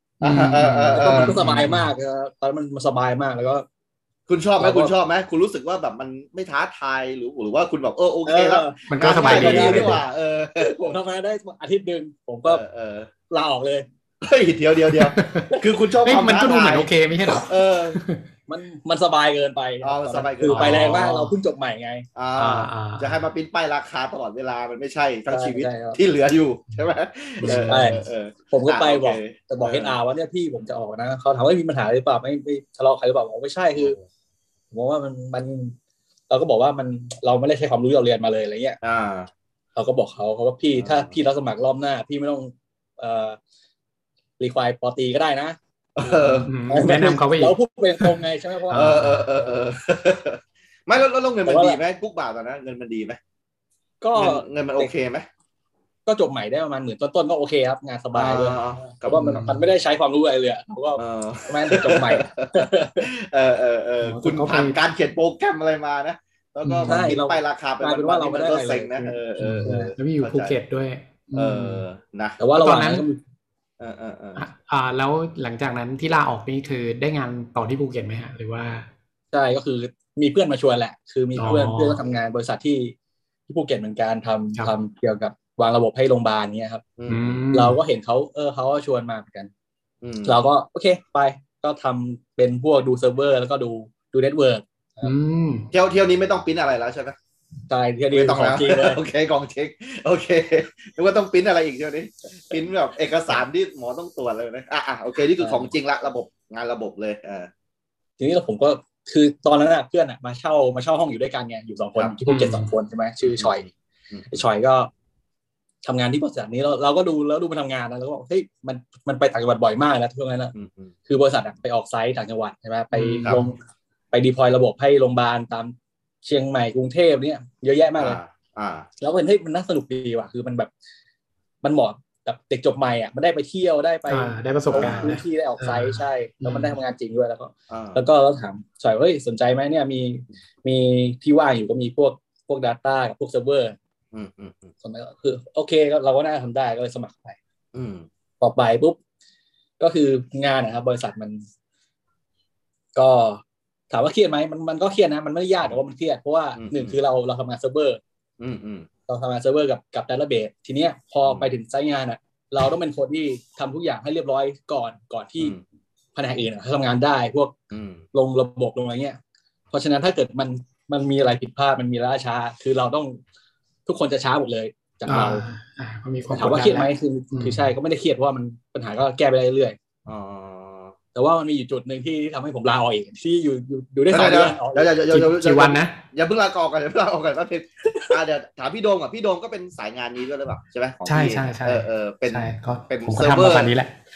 อ่าเออเออ แล้ว เอ ก็ อ มันก็สบายมากนะครับตอนนั้นมันมันสบายมากแล้วก็ คุณชอบไหม แล้วก็ คุณชอบไหมคุณรู้สึกว่าแบบมันไม่ท้าทายหรือหรือว่าคุณแบบเออโอเคแล้ว มันก็สบายง่กดีว่นี้ เล ดี ย กว่าเออ ผมทำงานได้อาทิตย์หนึ่งผม เอ ก็ อเออ ลาออกเลย เฮ้ยเดียวเดียวเดียวคือคุณชอบ เอ้ย ความ มันก็ดูเหมือน ท้าทาย โอเคไม่ใช่เหรอ เออ มันมันสบายเกินไป อ๋อมันสบายเกินไป คือไปแรงมาก อ๋อ เราเพิ่งจบใหม่ไง อ่า อ่าอ่า จะให้มาปริ้นป้ายราคาตลอดเวลามันไม่ใช่ทั้งชีวิต ใช่ครับ ที่เหลืออยู่ใช่ไหมเออ ใช่ เออเออ ผมก็ไปบอก อ่าโอเค แต่บอกเฮดอาว่าเนี่ยพี่ผมจะออกนะเขาถามว่ามีปัญหาหรือเปล่าไม่ไม่ทะเลาะใครหรือเปล่าผมบอกไม่ใช่คือ ผมว่ามันมันเราก็บอกว่ามันเราไม่ได้ใช้ความรู้ที่เราเรียนมาเลยอะไรเงี้ย อ่า เราก็บอกเขาเขาว่าพี่ อ่า ถ้าพี่รับสมัครรอบหน้า พี่ไม่ต้องเอ่อรีควายปอตีก็ได้นะ เออ อืมแนะนำเขาไปอีก เราพูดเป็นตรงไงใช่ไหมเพราะว่า เออเออเออเอ อไม่แล้วแล้วเงินมัน แต่ว่า ดีไหมกุ๊กบ่าวตอนนั้นเงินมันดีไหม ก็ เงินเงินมันโอเคไหม ก็จบใหม่ได้ประมาณหมื่นต้นๆก็โอเคครับงานสบายด้วย อ่า แต่ว่ามันมันไม่ได้ใช้ความรู้อะไรเลยอะเพราะว่า เออ ใช่ไหมจบใหม่ เออเออเออ โอ้ คุณ เขาไป ผ่านการเขียนโปรแกรมอะไรมานะ แล้วก็ ใช่ มันติด เรา ไปราคาไป กลายเป็นว่าเราไม่ได้ ก็ อะไรเลย เซ็งนะเออเออเออ แล้วมีอยู่ภูเก็ตด้วย เออนะ แต่ว่าระหว่าง นั้น นั้นก็มี เออเออเออ อ่า แล้วหลังจากนั้นที่ลาออกนี่คือได้งานต่อที่ภูเก็ตไหมฮะ หรือว่า ใช่ก็คือมีเพื่อนมาชวนแหละ คือมีเพื่อน อ๋อ เพื่อนก็ทำงานบริษัทที่ที่ภูเก็ตเหมือนกันทำ ครับ ทำเกี่ยวกับวางระบบให้โรงพยาบาลเนี้ยครับ อื อื ม ม เราก็เห็นเขาเออเขาก็ชวนมาเหมือนกัน อืม เราก็โอเคไปก็ทำเป็นพวกดูเซิร์ฟเวอร์ แล้วก็ดูดูเน็ตเวิร์ก อืม เที่ยวเที่ยวนี้ไม่ต้องปริ้นอะไรแล้วใช่ไหม ใช่เที่ยวนี้ ไม่ต้อง ของ แล้ว จริงเลย โอเคกองเช็คโอเค นึกว่าต้องปริ้นอะไรอีกเที่ยวนี้ปริ้นแบบเอกสารที่หมอต้องตรวจเลยนะอ่ะอ่ะโอเคนี่คือของจริงละระบบงานระบบเลยเออ ทีนี้เราผมก็คือตอนนั้นน่ะเพื่อนอ่ะมาเช่ามาเช่าห้องอยู่ด้วยกันไงอยู่สองคน ครับ ที่ภูเก็ต อืม สองคนใช่ไหมชื่อชอย อืม ไอ้ชอยก็ทำงานที่บริษัทนี้เราเราก็ดูแล้วดูมันทำงานนะแล้วก็บอกเฮ้ยมันมันไปต่างจังหวัดบ่อยมากนะช่วงนั้นนะ อืมอืม คือบริษัทอะไปออกไซต์ต่างจังหวัดใช่ไหมไป ครับ ลงไปดีพอยระบบให้โรงพยาบาลตามเชียงใหม่กรุงเทพเนี่ยเยอะแยะมากเลย อ่าอ่า แล้วก็เห็นเฮ้ยมันน่าสนุกดีว่ะคือมันแบบ มันเหมาะกับเด็กจบใหม่อ่ะมันได้ไปเที่ยวได้ไป อ่าได้ประสบการณ์ พื้น นะ ที่ได้ออกไซต์ใช่ แล้วมันได้ทำงานจริงด้วยแล้วก็ อ่า แล้วก็เราถามสอยว่าเฮ้ยสนใจไหมเนี่ยมีมีที่ว่างอยู่ก็มีพวกพวก Data กับพวกเซิร์ฟเวอร์ อืมอืมอืม สนใจก็คือ โอเคก็เราก็น่าทำได้ก็เลยสมัครไป อืม ต่อไปปุ๊บก็คืองานนะครับ บริษัทมัน ก็ถามว่าเครียดไหมมันมันก็เครียดนะ มันไม่ได้ยากแต่ว่ามันเครียดเพราะว่าหนึ่งคือเราเราทำงานเซิร์ฟเวอร์ อืมอืม เราทำงานเซิร์ฟเวอร์กับกับดัตเตอร์เบสทีเนี้ยพอไปถึงไซต์งานอ่ะ เราต้องเป็นคนที่ทำทุกอย่างให้เรียบร้อยก่อนก่อนที่ อืม แผนกอื่นอะเขาทำงานได้ พวก อืม ลงระบบลงอะไรเงี้ย เพราะฉะนั้นถ้าเกิดมันมันมีอะไรผิดพลาดมันมีล่าช้า คือเราต้องทุกคนจะช้าหมดเลย จากเรา อ่อ่าก็มีความ ถามว่า ดั เครียดไหม แล้ คือ อืม คือใช่ก็ไม่ได้เครียดเพราะว่ามันปัญหาก็แก้ไปเรื่อย อ๋อ ๆแต่ว่ามันมีอยู่จุดหนึ่งที่ทำให้ผมลาออกเองที่อยู่อยู่อยู่ได้ เดี๋ย สอง ว เดื เดอออกี๋ยวนเดี๋ยวเดี๋ยวเดี๋ยว กี่ เดี๋ยวเดี๋ กี่ ยว วันนะ อย่าเพิ่งลากอก่อนอย่าเพิ่งลากอก่อนแป๊บนึงอ่ะเดี๋ยวถามพี่โดมก่อนพี่โดมก็เป็นสายงานนี้ด้วยหรือเปล่าใช่ไหมของ ใช่ พี่ ใช่ใช่ เออเออเป็น ใช่ก็ เป็น ผมก็ เซิร์ฟ ทำ เวอร์มาขนาดนี้แหละ